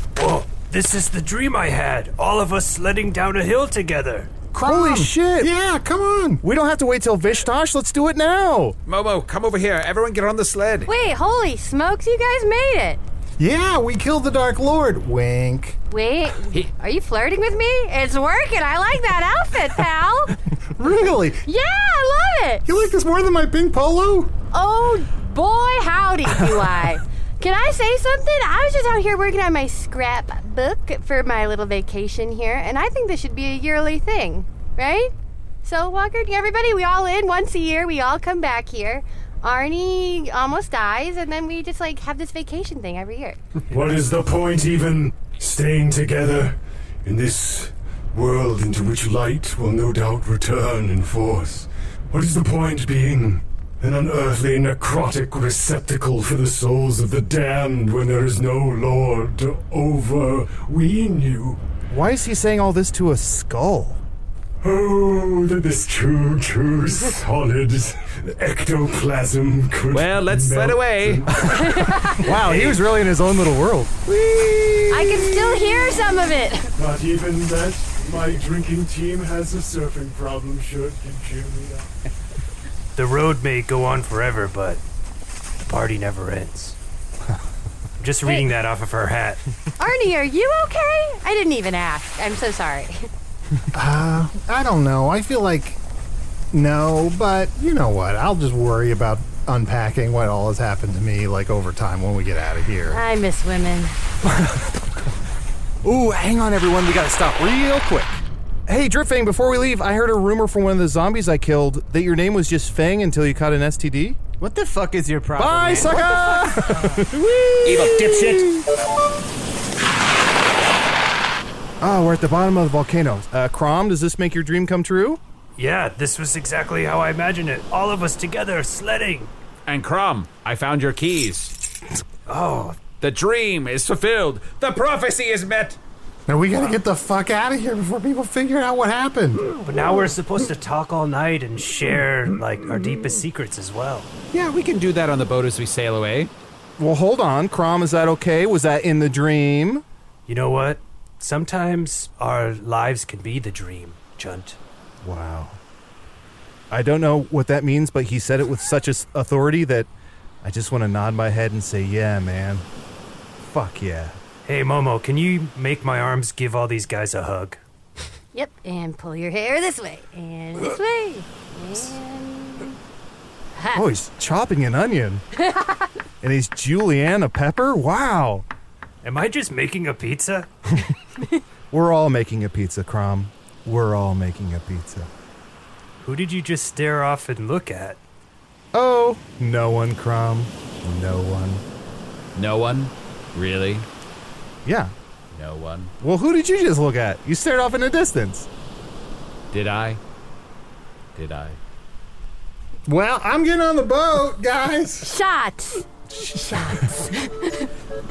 Whoa, Oh, this is the dream I had. All of us sledding down a hill together. Holy shit! Yeah, come on. We don't have to wait till Vishtosh. Let's do it now. Momo, come over here. Everyone get on the sled. Wait, holy smokes, you guys made it. Yeah, we killed the Dark Lord. Wink. Wait, are you flirting with me? It's working. I like that outfit, pal. Really? Yeah, I love it. You like this more than my pink polo? Oh, boy, howdy, do I. Can I say something? I was just out here working on my scrapbook for my little vacation here, and I think this should be a yearly thing, right? So, Walker, everybody, we all in once a year. We all come back here. Arnie almost dies, and then we just like have this vacation thing every year. What is the point even staying together in this world into which light will no doubt return in force? What is the point being an unearthly necrotic receptacle for the souls of the damned when there is no lord to overween you? Why is he saying all this to a skull? Oh, that this true, true, solid ectoplasm could. Well, let's sled melt away. Wow, he was really in his own little world. I can still hear some of it. Not even that. My drinking team has a surfing problem shirt can cheer me up. The road may go on forever, but the party never ends. I'm just reading that off of her hat. Arnie, are you okay? I didn't even ask. I'm so sorry. Uh, I don't know. I feel like no, but you know what? I'll just worry about unpacking what all has happened to me like over time when we get out of here. I miss women. Ooh, hang on, everyone. We gotta stop real quick. Hey, Drifting, before we leave, I heard a rumor from one of the zombies I killed that your name was just Fang until you caught an STD. What the fuck is your problem? Bye, man? sucker! Evil dipshit. Oh, we're at the bottom of the volcano. Uh, Crom, does this make your dream come true? Yeah, this was exactly how I imagined it. All of us together sledding. And Crumb, I found your keys. Oh. The dream is fulfilled. The prophecy is met. Now we gotta get the fuck out of here before people figure out what happened. But now we're supposed to talk all night and share like our deepest secrets as well. Yeah, we can do that on the boat as we sail away. Well, hold on. Crom, is that okay? Was that in the dream? You know what? Sometimes our lives can be the dream, Junt. Wow. I don't know what that means, but he said it with such as- authority that I just want to nod my head and say, yeah, man. Fuck yeah. Hey, Momo, can you make my arms give all these guys a hug? Yep, and pull your hair this way, and this way, and. Ha. Oh, he's chopping an onion. and he's Juliana Pepper? Wow. Am I just making a pizza? We're all making a pizza, Crom. We're all making a pizza. Who did you just stare off and look at? Oh, no one, Crom. No one. No one? Really? Yeah. No one. Well, who did you just look at? You stared off in the distance. Did I? Did I? Well, I'm getting on the boat, guys. Shots. Shots.